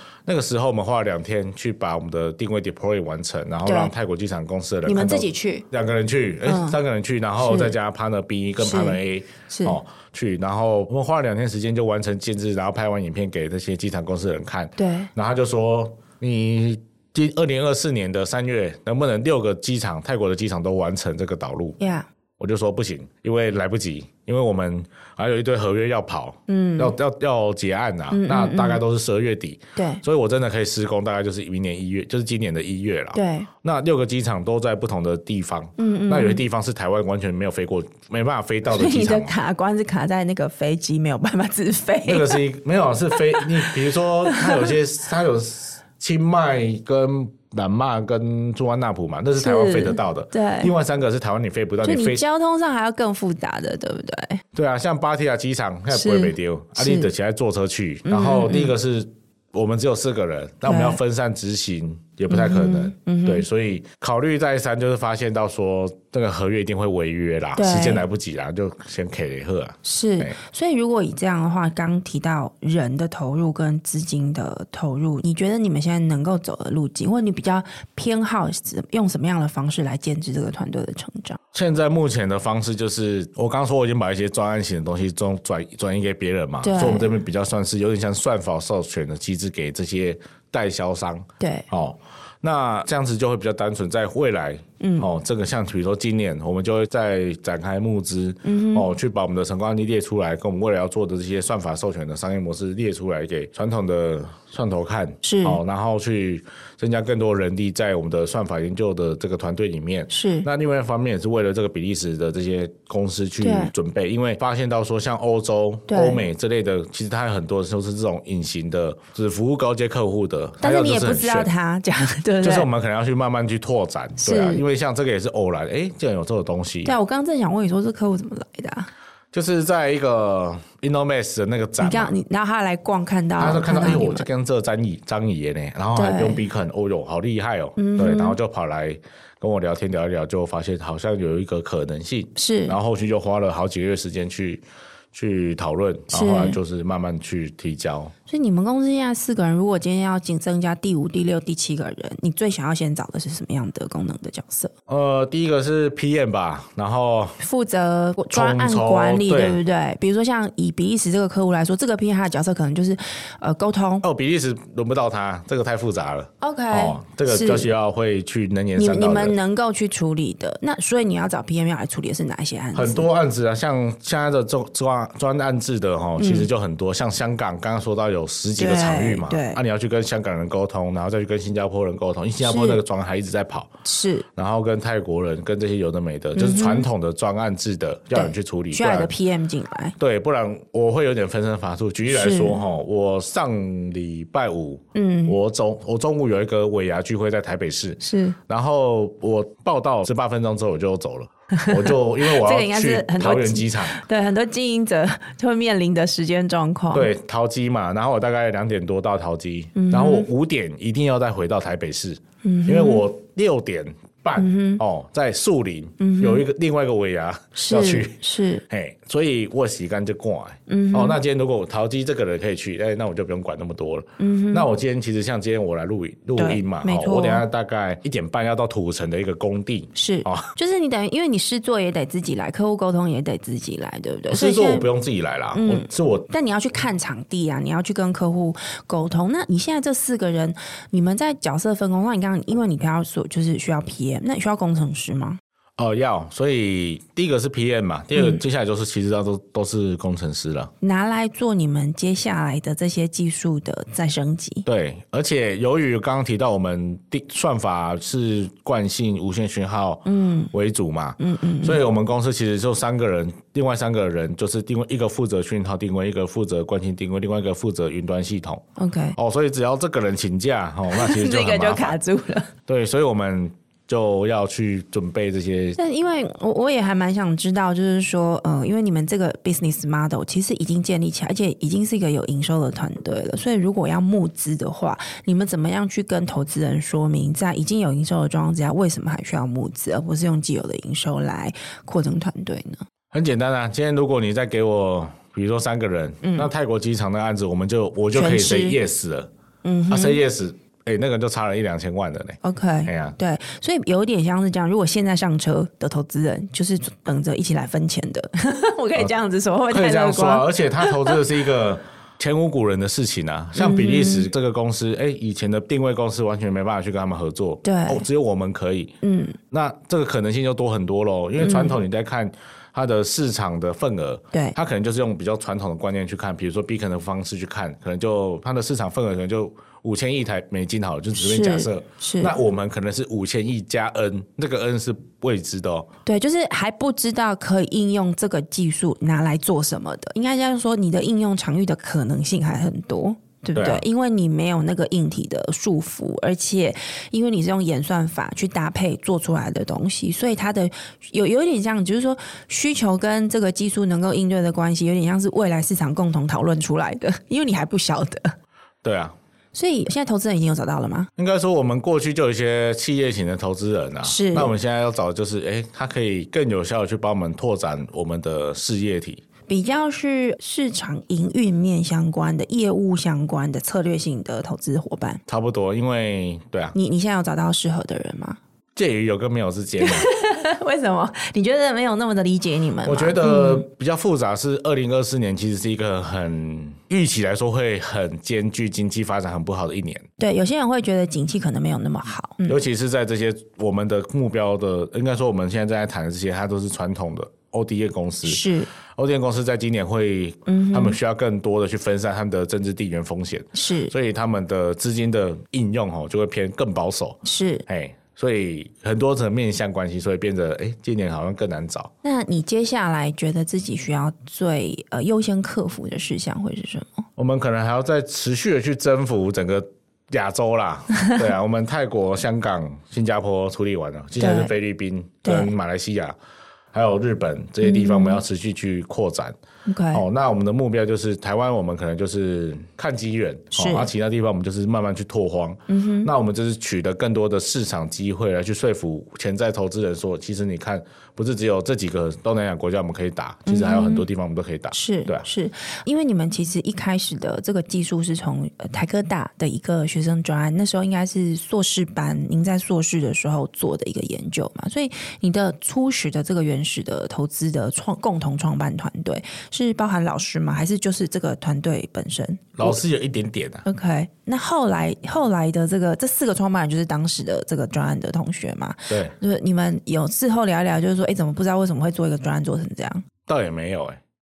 那个时候我们花了两天去把我们的定位 deploy 完成，然后对让泰国机场公司的人你们看到自己去两个人去，哎、嗯三个人去，然后是再加 partner B 跟是 partner A 是哦去，然后我们花了两天时间就完成建制，然后拍完影片给这些机场公司的人看，对，然后他就说你。今二零二四年的三月，能不能六个机场，泰国的机场都完成这个导入？呀、我就说不行，因为来不及，因为我们还有一堆合约要跑，嗯，要要要结案呐、啊，那大概都是十二月底，嗯对所以我真的可以施工，大概就是明年一月，就是今年的一月啦。对，那六个机场都在不同的地方，嗯嗯，那有些地方是台湾完全没有飞过，没办法飞到所的以机你的场。卡关是卡在那个飞机没有办法自飞， 那个是一没有是飞，你比如说它有些它有清迈跟南骂跟朱安纳普嘛，那是台湾是飞得到的。对另外三个是台湾你飞不到，就你你飞交通上还要更复杂的，对不对？对啊，像芭提雅机场它也不会是被丢，阿是嗯丽得起来坐车去。然后第一个是我们只有四个人，那我们要分散执行也不太可嗯能。对，所以考虑再三，就是发现到说这个合约一定会违约啦，对时间来不及啦，就先 K 雷赫啊。是对，所以如果以这样的话，刚提到人的投入跟资金的投入，你觉得你们现在能够走的路径，或者你比较偏好怎用什么样的方式来建制这个团队的成长？现在目前的方式就是，我刚说我已经把一些专案型的东西转转转移给别人嘛，对所以我们这边比较算是有点像算法授权的机制给这些代销商。对，哦，那这样子就会比较单纯，在未来，嗯，哦，这个像比如说今年，我们就会再展开募资，嗯，哦，去把我们的成功案例列出来，跟我们未来要做的这些算法授权的商业模式列出来给传统的蒜头看，是哦，然后去增加更多人力在我们的算法研究的这个团队里面，是那另外一方面也是为了这个比利时的这些公司去对准备，因为发现到说像欧洲、对欧美之类的，其实它很多都是这种隐形的，就是服务高阶客户的，但还是有你就也不很知道炫他 这样，对不对？就是我们可能要去慢慢去拓展，对啊，是因为像这个也是偶然，哎，竟然有这个东西对，啊，我刚刚正想问你说，这客户怎么来的、啊？就是在一个 InnoMax 的啊那个展你嘛刚，你然后他来逛，啊看到他就看到哎，你我们就跟这张仪张爷呢，然后还对嗯用 B 肯，哦哟，好厉害哦，对，然后就跑来跟我聊天聊一聊，就发现好像有一个可能性，是然后后续就花了好几个月时间去去讨论，然是后后来就是慢慢去提交。所以你们公司现在四个人，如果今天要仅增加第五、第六、第七个人，你最想要先找的是什么样的功能的角色？呃，第一个是 PM 吧，然后负责专案统筹管理，对对不对？比如说像以比利时这个客户来说，这个 P 他的角色可能就是呃沟通。哦，比利时轮不到他，这个太复杂了。 OK，、哦，这个哎是就需要会去能言你善你道们的。能够去处理的。那所以你要找 PM 要来处理的是哪一些案子？很多案子啊，像现在的专专专案制的嗯哈，其实就很多。像香港刚刚说到有十几个场域嘛，对对啊，你要去跟香港人沟通，然后再去跟新加坡人沟通，因为新加坡那个专案还一直在跑，是嗯然后跟泰国人、跟这些有的没的，就是传统的专案制的，要你去处理，需不要有然个 PM 进来。对，不然我会有点分身乏术。举例来是说，哈，我上礼拜五，嗯，我中我中午有一个尾牙聚会在台北市，是然后我报到十八分钟之后我就走了，我就因为 我这个应该要是去很多桃园集机场，对很多经营者 就会面临的时间状况。，对桃机嘛，然后我大概两点多到桃机，嗯然后我五点一定要再回到台北市，因为我六点半、嗯哦在树林、有一个另外一个尾牙要去是。是嘿，所以我洗干就过来。嗯哦，那今天如果淘机这个人可以去，哎，那我就不用管那么多了。那我今天其实像今天我来录影录嗯对音嘛，没哦错我等一下大概一点半要到土城的一个工地。是哦，就是你等于因为你试做也得自己来，客户沟通也得自己来，对不对？所是以说现我在嗯不用自己来啦，我是我但你要去看场地啊，你要去跟客户沟通。那你现在这四个人，你们在角色分工上，你刚刚因为你刚刚说就是需要 PM，那你需要工程师吗？哦要，所以第一个是 PM 嘛，第二个接下来就是其实都都是工程师了。拿来做你们接下来的这些技术的再升级。对，而且由于刚刚提到我们第算法是惯性无线讯号嗯为主嘛，嗯嗯，所以我们公司其实就三个人，另外三个人就是定位一个负责讯号定位，一个负责惯性定位，另外一个负责云端系统。 OK，哦，所以只要这个人请假，哦， 那其实就这个很就麻卡烦。住了。对，所以我们就要去准备这些。但因为我我也还蛮想知道，就是说，呃，因为你们这个 business model 其实已经建立起来，而且已经是一个有营收的团队了。所以如果要募资的话，你们怎么样去跟投资人说明，在已经有营收的状况之下，为什么还需要募资，而不是用既有的营收来扩增团队呢？很简单啊，今天如果你再给我，比如说三个人，那泰国机场的案子，我们就我就可以嗯全吃 say yes 了。嗯，啊 say yes，哎、那个就差了一两千万了呢。 OK，、哎呀对，所以有点像是这样。如果现在上车的投资人，就是 等着一起来分钱的，我可以这样子说，会不会呃可以太这乐样说、啊观 啊，而且他投资的是一个前无古人的事情啊。像比利时这个公司，哎、以前的定位公司完全没办法去跟他们合作，嗯对哦，只有我们可以，嗯，那这个可能性就多很多喽。因为传统你在看它的市场的份额，嗯对它可能就是用比较传统的观念去看，比如说 B 可能方式去看，可能就它的市场份额可能就五千亿台美金好了，就随便假设。是那我们可能是五千亿加 N，那个 N 是未知的哦。对，就是还不知道可以应用这个技术拿来做什么的，应该这样说，你的应用场域的可能性还很多。对不对？对啊因为你没有那个硬体的束缚，而且因为你是用演算法去搭配做出来的东西，所以它的有有一点像，就是说需求跟这个技术能够应对的关系，有点像是未来市场共同讨论出来的，因为你还不晓得。对啊，所以现在投资人已经有找到了吗？应该说，我们过去就有一些企业型的投资人啊，是那我们现在要找的就是，哎、他可以更有效的去帮我们拓展我们的事业体。比较是市场营运面相关的、业务相关的策略性的投资伙伴。差不多，因为对啊，你你现在有找到适合的人吗？介于有跟没有之间嘛。 为什么？你觉得没有那么的理解你们吗？我觉得嗯比较复杂是二零二四年，其实是一个很预期来说会很艰巨、经济发展很不好的一年，对，有些人会觉得景气可能没有那么好。嗯，尤其是在这些我们的目标的，应该说我们现在正在谈的这些，它都是传统的 ODA 公司。是嗯 ODA 公司在今年会，他们需要更多的去分散他们的政治地缘风险。是所以他们的资金的应用哦就会偏更保守，是。哎，所以很多层面向关系，所以变得哎，今年好像更难找。那你接下来觉得自己需要最呃优先克服的事项会是什么？我们可能还要再持续的去征服整个亚洲啦，对啊，我们泰国、香港、新加坡处理完了，接下来是菲律宾对嗯跟马来西亚。还有日本这些地方，我们要持续去扩展。 OK，、哦，那我们的目标就是台湾，我们可能就是看机缘，是哦，啊，其他地方我们就是慢慢去拓荒。嗯哼，那我们就是取得更多的市场机会来去说服潜在投资人说，其实你看，不是只有这几个东南亚国家我们可以打，其实还有很多地方我们都可以打。嗯是，对啊是因为你们其实一开始的这个技术是从呃台科大的一个学生专案，那时候应该是硕士班，您在硕士的时候做的一个研究嘛，所以你的初始的这个原始的投资的创共同创办团队是包含老师吗？还是就是这个团队本身老师有一点点啊， ？OK，那后来后来的这个这四个创办人就是当时的这个专案的同学嘛，对，就是你们有事后聊一聊，就是说，哎，怎么不知道为什么会做一个专案做成这样？倒也没有哎、